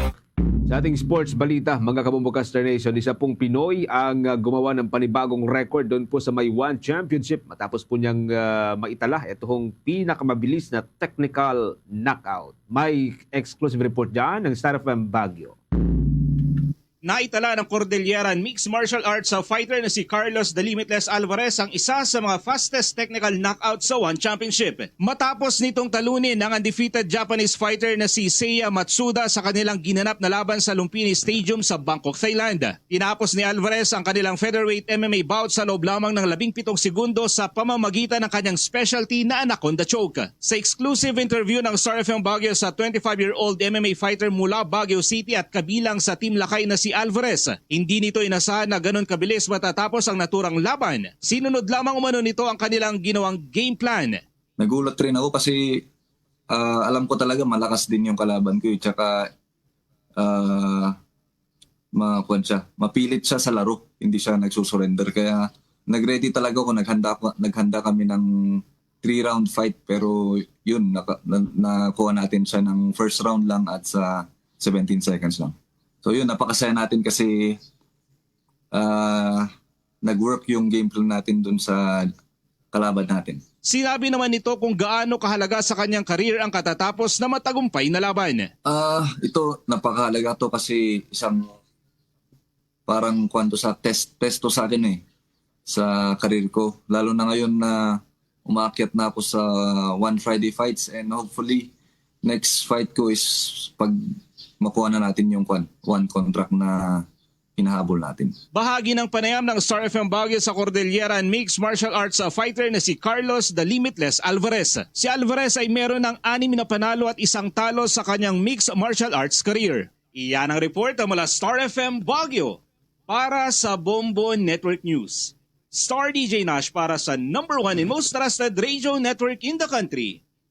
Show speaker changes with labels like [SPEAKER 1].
[SPEAKER 1] Sa ating sports balita, mga kabumbukaster nation, isa pong Pinoy ang uh, gumawa ng panibagong record doon po sa May One Championship matapos po niyang uh, maitala itong pinakamabilis na technical knockout. May exclusive report dyan ng Star FM Baguio.
[SPEAKER 2] Naitala ng Cordilleran Mixed Martial Arts sa fighter na si Carlos The Limitless Alvarez ang isa sa mga fastest technical knockout sa One Championship. Matapos nitong talunin ang undefeated Japanese fighter na si Seiya Matsuda sa kanilang ginanap na laban sa Lumpini Stadium sa Bangkok, Thailand. Tinapos ni Alvarez ang kanilang featherweight MMA bout sa loob lamang ng 17 segundo sa pamamagitan ng kanyang specialty na Anaconda Choke. Sa exclusive interview ng Star FM Baguio sa 25-year-old MMA fighter mula Baguio City at kabilang sa Team Lakay na si Alvarez, hindi nito inasahan na ganun kabilis matatapos ang naturang laban. Sinunod lamang umano nito ang kanilang ginawang game plan.
[SPEAKER 3] nagulat rin ako kasi ah, alam ko talaga malakas din yung kalaban ko. eh. Tsaka uh, makuan siya. Mapilit siya sa laro. Hindi siya nagsusurrender. Kaya nagready talaga ako. Naghanda, naghanda kami ng three-round fight. Pero yun, naka, na, nakuha natin siya ng first round lang at sa 17 seconds lang. So yun, napakasaya natin kasi ah, nag-work yung game plan natin dun sa kalaban natin.
[SPEAKER 2] Sinabi naman nito kung gaano kahalaga sa kanyang career ang katatapos na matagumpay na laban.
[SPEAKER 3] Ah, ito napakahalaga to kasi isang parang kwanto sa test testo sa akin eh sa karir ko. Lalo na ngayon na umakyat na ako sa One Friday Fights and hopefully next fight ko is pag makuha na natin yung one contract na hinahabol natin.
[SPEAKER 2] Bahagi ng panayam ng Star FM Baguio sa Cordillera and Mixed Martial Arts fighter na si Carlos The Limitless Alvarez. Si Alvarez ay meron ng anim na panalo at isang talo sa kanyang Mixed Martial Arts career. Iyan ang report mula Star FM Baguio para sa Bombo Network News. Star DJ Nash para sa number one and most trusted radio network in the country,